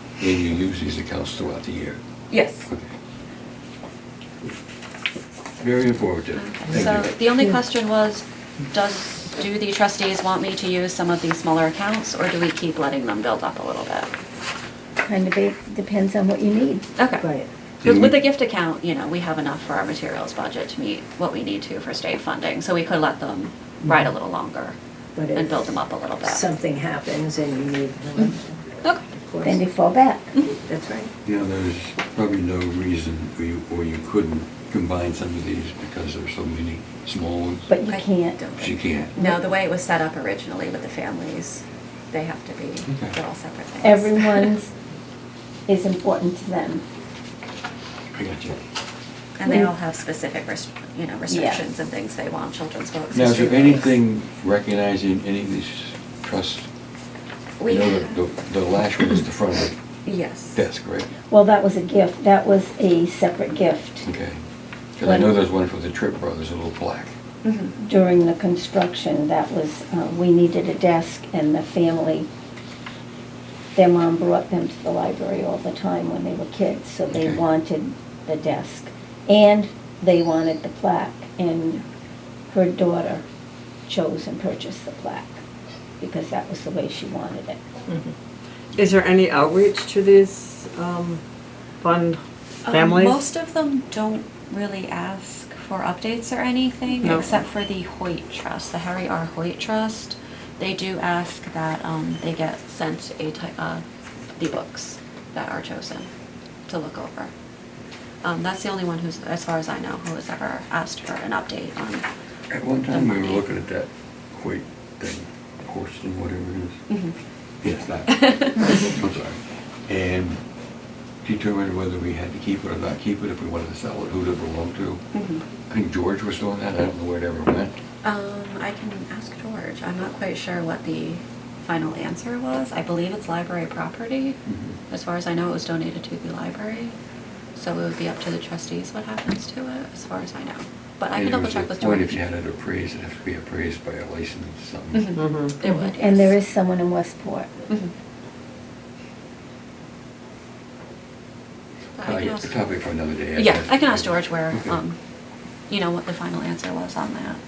And you use these accounts throughout the year? Yes. Very informative. Okay, So Thank you. the only question was, does, do the trustees want me to use some of these smaller accounts, or do we keep letting them build up a little bit? Kind of ba- depends on what you need. Okay. Right. Because with the gift account, you know, we have enough for our materials budget to meet what we need to for state funding, so we could let them ride a little longer But and if build them up a little bit. Something happens and you need one, Okay. of Then they course. fall back. Mm-hmm. That's right. Yeah, there's probably no reason where you, where you couldn't combine some of these because there's so many small ones. But you I can't. don't She think- can't. No, the way it was set up originally with the families, they have to be, Okay. they're all separate things. Everyone's is important to them. I got you. And they all have specific, rest- you know, restrictions and things they want, children's books. Now, is history there books. anything recognizing any of these trusts? We You know, have- the- The the last one is the front of Yes. the desk, right? Well, that was a gift. That was a separate gift Okay. Because I know there's one for the Tripp Brothers, a little plaque. Mhm. during the construction. That was, uh, we needed a desk and the family, their mom brought them to the library all the time when they were kids, so they Okay. wanted the desk. And they wanted the plaque, and her daughter chose and purchased the plaque because that was the way she wanted it. Is there any outreach to these um, fund Um, families? most of them don't really ask for updates or anything, No. except for the Hoyt Trust, the Harry R. Hoyt Trust. They do ask that um, they get sent a ty- uh, the books that are chosen to look over. Um, that's the only one who's, as far as I know, who has ever asked for an update on. At one the time, we were money. looking at that Hoyt thing, Horston, whatever it is. Mhm. Mm-hmm, Yes, that. I'm sorry. And determined whether we had to keep it or not keep it, if we wanted to sell it, who it belonged to. Mhm. mm-hmm. I think George was doing that. I don't know where it ever went. Um, I can ask George. I'm not quite sure what the final answer was. I believe it's library property. Mhm. As far as I know, it was donated to the library. So it would be up to the trustees what happens to it, as far as I know. But I And can it double was check a with point George. If you had it appraised, it'd have to be appraised by a licensed something. Mhm. It Mm-hmm. would, And there yes. is someone in Westport. Mhm. But Mm-hmm. I Uh, can It's a ask- topic for another day. Yeah, I can ask George where, Okay. um, you know, what the final answer was on that.